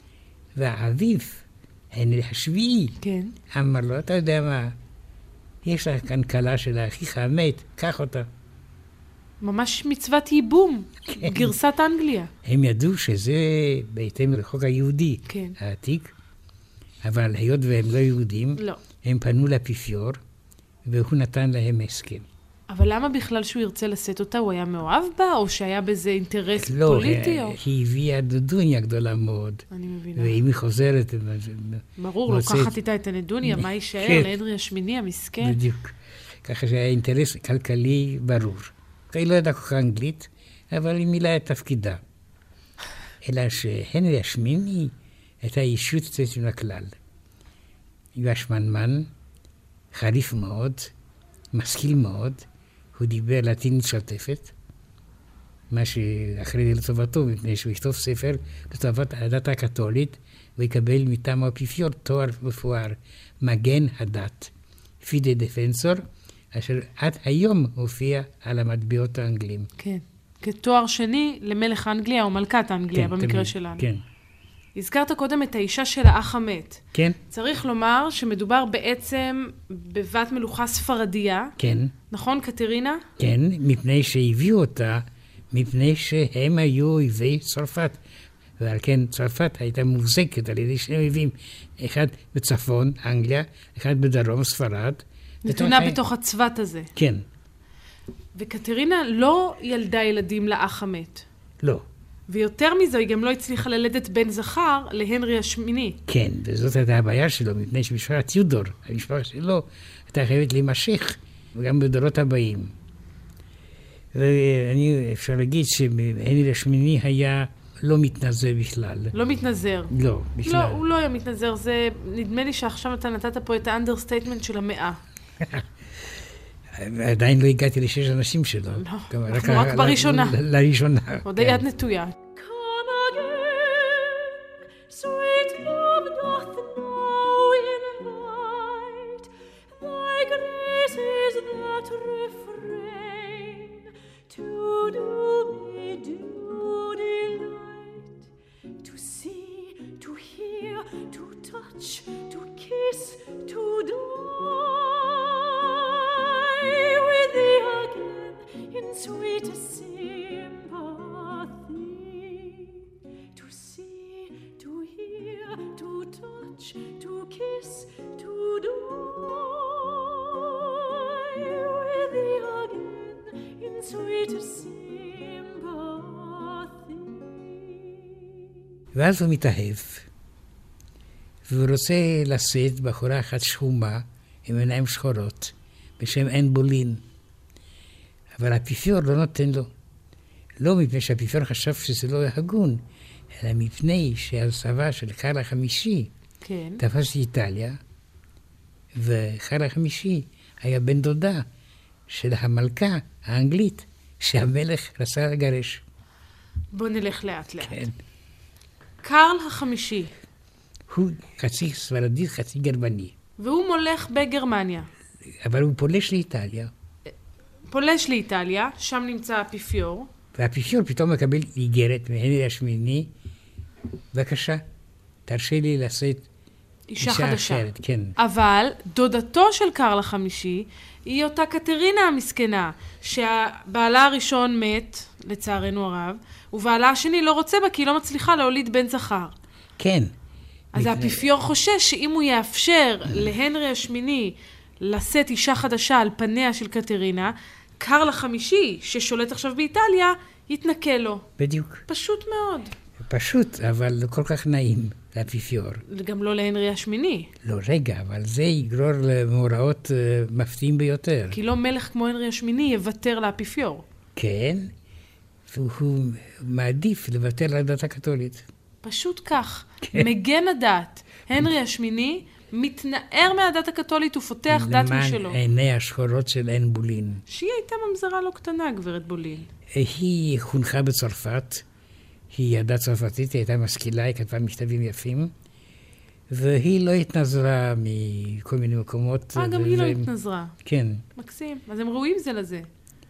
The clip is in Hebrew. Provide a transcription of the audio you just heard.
והאביו, הנרי השביעי, כן. אמר לו, אתה יודע מה, יש לך כאן כלה של אחיך המת, קח אותה. כן. ממש מצוות ייבום. גרסת אנגליה. הם ידעו שזה בהתאם לחוק היהודי כן. העתיק, אבל היות והם לא יהודים, לא. הם פנו לאפיפיור, והוא נתן להם הסכם. אבל למה בכלל שהוא ירצה לשאת אותה? הוא היה מאוהב בה, או שהיה בזה אינטרס לא, פוליטי? או... כן. אה, היא הביאה דודוניה גדולה מאוד, אני מבינה. ואם היא חוזרת, אז- ברור, מוצאת- לוקחת איתה את הנדוניה, מה יישאר כן. לאנרי השמיני המסכן? בדיוק. ככה שהיה אינטרס כלכלי ברור. היא לא ידעה כל כך אנגלית, אבל היא מילאה את תפקידה. אלא שהנרי השמיני הייתה אישיות יוצאת מן הכלל. הוא היה שמנמן, חריף מאוד, משכיל מאוד, הוא דיבר לטינית שוטפת, מה שאחרי זה לטובתו, מפני שהוא יכתוב ספר לטובת הדת הקתולית, ויקבל מטעם האפיפיור תואר מפואר, מגן הדת, פידה דפנסור, אשר עד היום הופיע על המטבעות האנגלים. כן. כתואר שני למלך אנגליה או מלכת אנגליה כן, במקרה תמיד, שלנו. כן. הזכרת קודם את האישה של האח המת. כן, צריך לומר שמדובר בעצם בבת מלוכה ספרדיה, כן, נכון, קטרינה? כן, מפני שהביאו אותה, מפני שהם היו אויבי צרפת. ועל כן צרפת הייתה מוחזקת על ידי שני אויבים, אחד בצפון, אנגליה, אחד בדרום, ספרד. נתונה וחי- בתוך הצוות הזה. כן, וקטרינה לא ילדה ילדים לאח המת. לא. ויותר מזה, היא גם לא הצליחה ללדת בן זכר להנרי השמיני. כן, וזאת הייתה הבעיה שלו, מפני שמשפחת טיודור, המשפחה שלו, הייתה חייבת להימשך, גם בדורות הבאים. ואני, אפשר להגיד שהנרי השמיני היה לא מתנזל בכלל. לא מתנזר. לא, בכלל. לא, הוא לא היה מתנזר, זה... נדמה לי שעכשיו אתה נתת פה את האנדרסטייטמנט של המאה. עדיין לא הגעתי לשש אנשים שלו. לא, כלומר, אנחנו רק ל- בראשונה. ל- לראשונה. עוד כן. היד נטויה. Come again, sweet love doth now invite. Thy grace is that refrain to do me due delight. To see, to hear, to touch, to kiss, to die with thee again in sweet sympathy. To see, to hear, to touch, to kiss, to die with thee again in sweet sympathy. ואז הוא מתאהב, והוא רוצה לשאת בחורה אחת שחומה עם עיניים שחורות, בשם עין בולין. אבל האפיפיור לא נותן לו. לא מפני שהאפיפיור חשב שזה לא הגון, אלא מפני שהסבה של קרל החמישי כן. תפס את איטליה, וקרל החמישי היה בן דודה של המלכה האנגלית שהמלך רצה לגרש. בוא נלך לאט לאט. כן. קרל החמישי, הוא חצי ספרדי, חצי גרמני. והוא מולך בגרמניה. אבל הוא פולש לאיטליה, פולש לאיטליה, שם נמצא האפיפיור. והאפיפיור פתאום מקבל איגרת מהנרי השמיני, בבקשה, תרשה לי לשאת אישה, אישה חדשה. אחרת. כן, אבל דודתו של קרל החמישי היא אותה קטרינה המסכנה, שבעלה הראשון מת, לצערנו הרב, ובעלה השני לא רוצה בה כי היא לא מצליחה להוליד בן זכר. כן. אז האפיפיור חושש שאם הוא יאפשר להנרי השמיני לשאת אישה חדשה על פניה של קטרינה, קרל החמישי, ששולט עכשיו באיטליה, יתנכל לו. בדיוק. פשוט מאוד. פשוט, אבל לא כל כך נעים לאפיפיור. גם לא להנרי השמיני. לא, רגע, אבל זה יגרור למאורעות אה, מפתיעים ביותר. כי לא מלך כמו הנרי השמיני יוותר לאפיפיור. כן, והוא מעדיף לוותר על הדת הקתולית. פשוט כך. כן. מגן הדת, הנרי השמיני, מתנער מהדת הקתולית ופותח דת משלו. למען עיני השחורות של עין בולין. שהיא הייתה ממזרה לא קטנה, גברת בוליל. היא חונכה בצרפת, היא ידעה צרפתית, היא הייתה משכילה, היא כתבה מכתבים יפים, והיא לא התנזרה מכל מיני מקומות. אה, גם היא לא והם- התנזרה. כן. מקסים. אז הם ראויים זה לזה.